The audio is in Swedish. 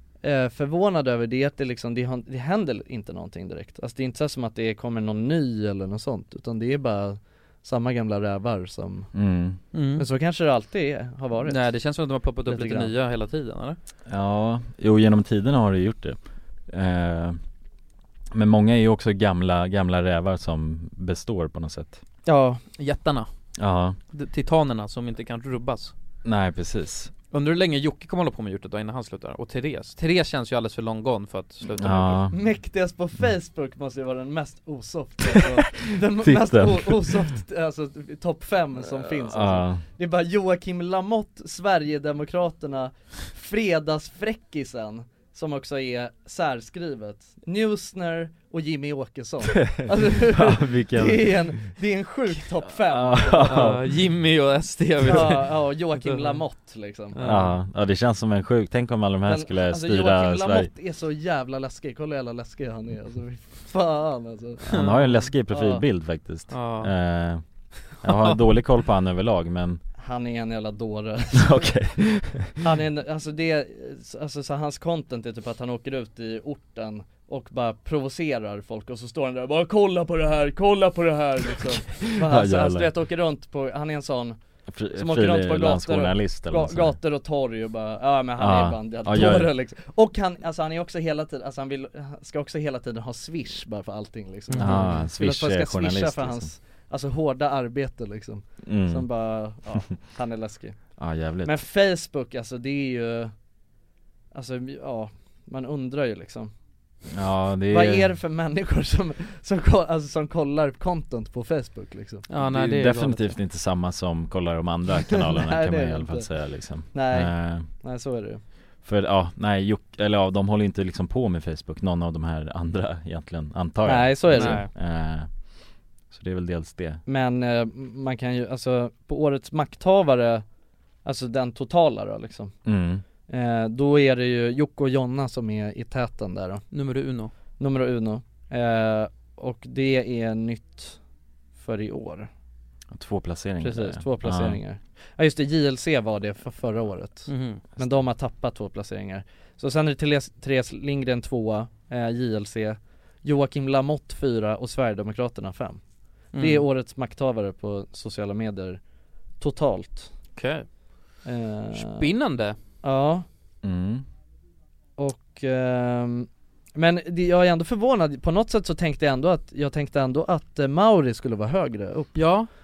eh, förvånad över det är att det liksom, det, har- det händer inte någonting direkt Alltså det är inte så här som att det kommer någon ny eller något sånt, utan det är bara samma gamla rävar som mm. Men så kanske det alltid är, har varit Nej det känns som att de har poppat upp Lite lite, grann. nya hela tiden eller? Ja, jo genom tiderna har det gjort det eh, Men många är ju också gamla, gamla rävar som består på något sätt Ja, Jättarna, Ja, de- titanerna som inte kan rubbas nej precis Undrar hur länge Jocke kommer hålla på med djurtet då innan han slutar? Och Therese? Therese känns ju alldeles för long gone för att sluta Ja. Mm. med Mäktigast på Facebook måste ju vara den mest osoft alltså, Den mest Titeln. o- osoft, alltså topp 5 som finns Ja. alltså. Det är bara Joakim Lamotte, Sverigedemokraterna, Fredagsfräckisen som också är särskrivet Newsner och Jimmy Åkesson alltså, Ja, vilken- det, är en, det är en sjuk topp 5 Ja, Jimmy och SD vet du. Ja, ja, och Joakim Lamotte liksom Ja, ja det känns som en sjuk, tänk om alla de här Men, skulle alltså, styra Joakim Sverige Lamotte är så jävla läskig, kolla hur jävla läskig han är alltså, fy fan alltså Han har ju en läskig profilbild faktiskt Ja. Eh, Jag har dålig koll på han överlag men Han är en jävla dåre Okej. Han är en, alltså det, alltså så hans content är typ att han åker ut i orten och bara provocerar folk och så står han där och bara kolla på det här, kolla på det här liksom Ja, Bara, alltså, jävlar. alltså du vet åker runt på, han är en sån Fri- som åker runt på gator frilansjournalist eller och, något ga- sånt där. gator och torg och bara, ja men han Ja. är bara en jävla Ja, gör dåre det. liksom Och han, alltså han är också hela tiden, alltså han vill, han ska också hela tiden ha swish bara för allting liksom Ja, Han han vill att folk ska swish-journalist, swisha för liksom. hans, alltså hårda arbete liksom Mm. Som bara, ja, han är läskig Ja jävligt men Facebook alltså det är ju Alltså ja, man undrar ju liksom Ja det är Vad är det för människor som, som, ko- alltså, som kollar content på Facebook liksom? det är definitivt inte samma som kollar de andra kanalerna Nej, kan det man är i det alla fall inte. säga liksom Nej. Eh, Nej så är det ju För ja, nej Jock, eller ja, de håller ju inte liksom på med Facebook, någon av de här andra egentligen, antar jag Nej, så är det. Eh, Så det är väl dels det Men eh, man kan ju, alltså på årets makthavare Alltså den totala då liksom Mm. eh, Då är det ju Jocke och Jonna som är i täten där då Nummer uno Nummer uno eh, Och det är nytt för i år Två placeringar Precis, där, två ja. placeringar Ja just det, JLC var det för förra året Mm. Mhm. Men de har tappat två placeringar Så sen är det Therese- Therese Lindgren tvåa, eh, JLC Joakim Lamotte fyra och Sverigedemokraterna fem Mm. Det är årets makthavare på sociala medier totalt Okej eh, Spinnande Ja Mm. och ehm, men det, jag är ändå förvånad, på något sätt så tänkte jag ändå att, jag tänkte ändå att eh, Mauri skulle vara högre upp Ja